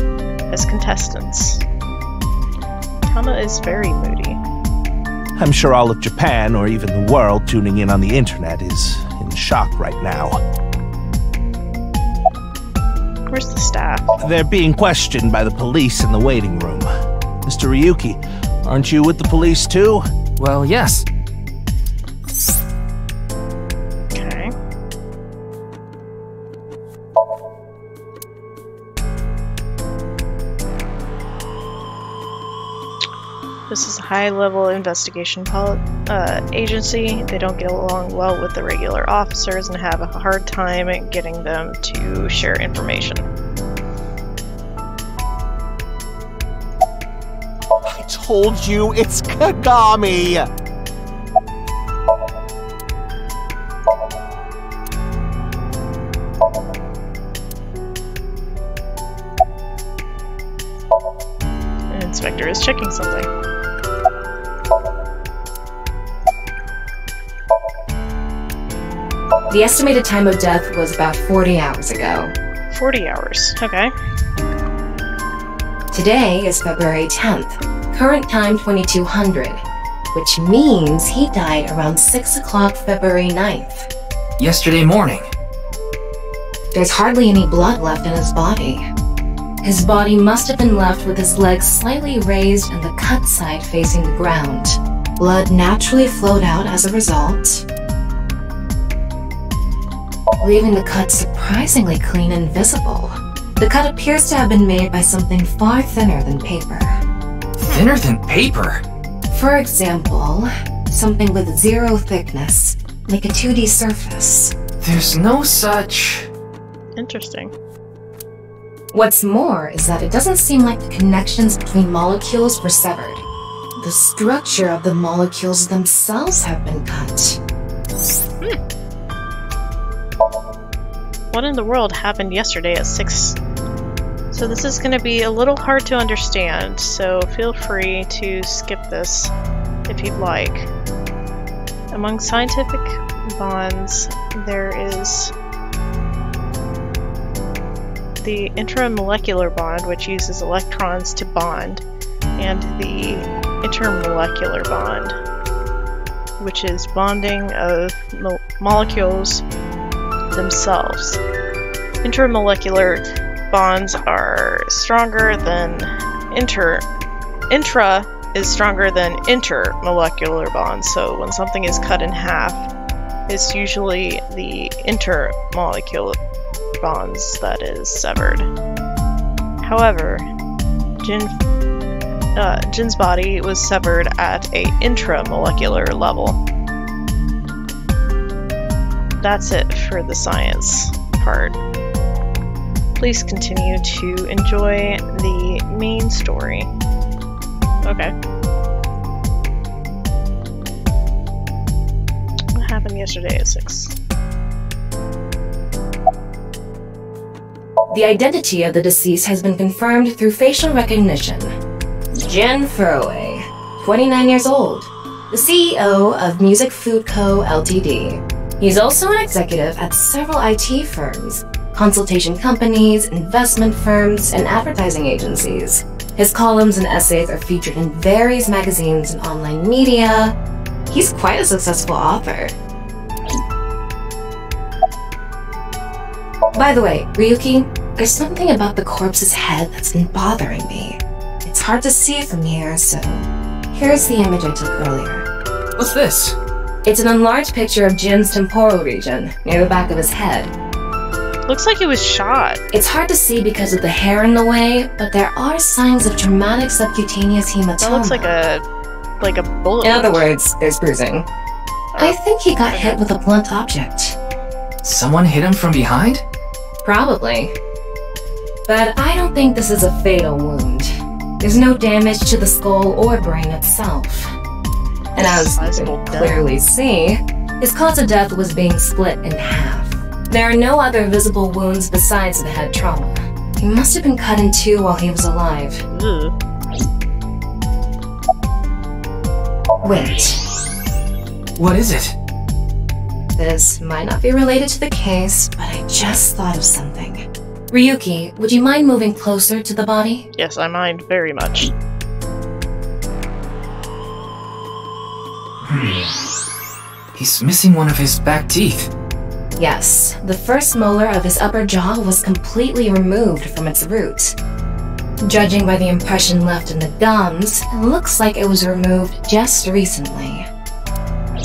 as contestants. Tama is very moody. I'm sure all of Japan, or even the world tuning in on the internet, is in shock right now. Where's the staff? They're being questioned by the police in the waiting room. Mr. Ryuki, aren't you with the police too? Well, yes. This is a high-level investigation uh, agency. They don't get along well with the regular officers and have a hard time getting them to share information. I told you it's Kagami! Estimated time of death was about 40 hours ago. 40 hours. Okay. Today is February 10th, current time 2200, which means he died around 6 o'clock February 9th. Yesterday morning. There's hardly any blood left in his body. His body must have been left with his legs slightly raised and the cut side facing the ground. Blood naturally flowed out as a result, leaving the cut surprisingly clean and visible. The cut appears to have been made by something far thinner than paper. Thinner than paper? For example, something with zero thickness, like a 2D surface. There's no such. Interesting. What's more is that it doesn't seem like the connections between molecules were severed. The structure of the molecules themselves have been cut. What in the world happened yesterday at 6? So this is going to be a little hard to understand, so feel free to skip this if you'd like. Among scientific bonds, there is the intramolecular bond, which uses electrons to bond, and the intermolecular bond, which is bonding of mo molecules themselves. Intermolecular bonds are stronger than inter. Intra is stronger than intermolecular bonds, so when something is cut in half, it's usually the intermolecular bonds that is severed. However, Jin, uh, Jin's body was severed at a intramolecular level. That's it for the science part. Please continue to enjoy the main story. Okay. What happened yesterday at 6? The identity of the deceased has been confirmed through facial recognition. Jin Furue, 29 years old, the CEO of Music Food Co. Ltd. He's also an executive at several IT firms, consultation companies, investment firms, and advertising agencies. His columns and essays are featured in various magazines and online media. He's quite a successful author. By the way, Ryuki, there's something about the corpse's head that's been bothering me. It's hard to see from here, so here's the image I took earlier. What's this? It's an enlarged picture of Jin's temporal region, near the back of his head. Looks like he was shot. It's hard to see because of the hair in the way, but there are signs of traumatic subcutaneous hematoma. That looks like a like a bullet. In other words, there's bruising. Oh. I think he got hit with a blunt object. Someone hit him from behind? Probably. But I don't think this is a fatal wound. There's no damage to the skull or brain itself. And as you can clearly see, his cause of death was being split in half. There are no other visible wounds besides the head trauma. He must have been cut in two while he was alive. Wait, What is it? this might not be related to the case, but I just thought of something. Ryuki, would you mind moving closer to the body? Yes, I mind very much. Hmm. He's missing one of his back teeth. Yes, the first molar of his upper jaw was completely removed from its root. Judging by the impression left in the gums, it looks like it was removed just recently.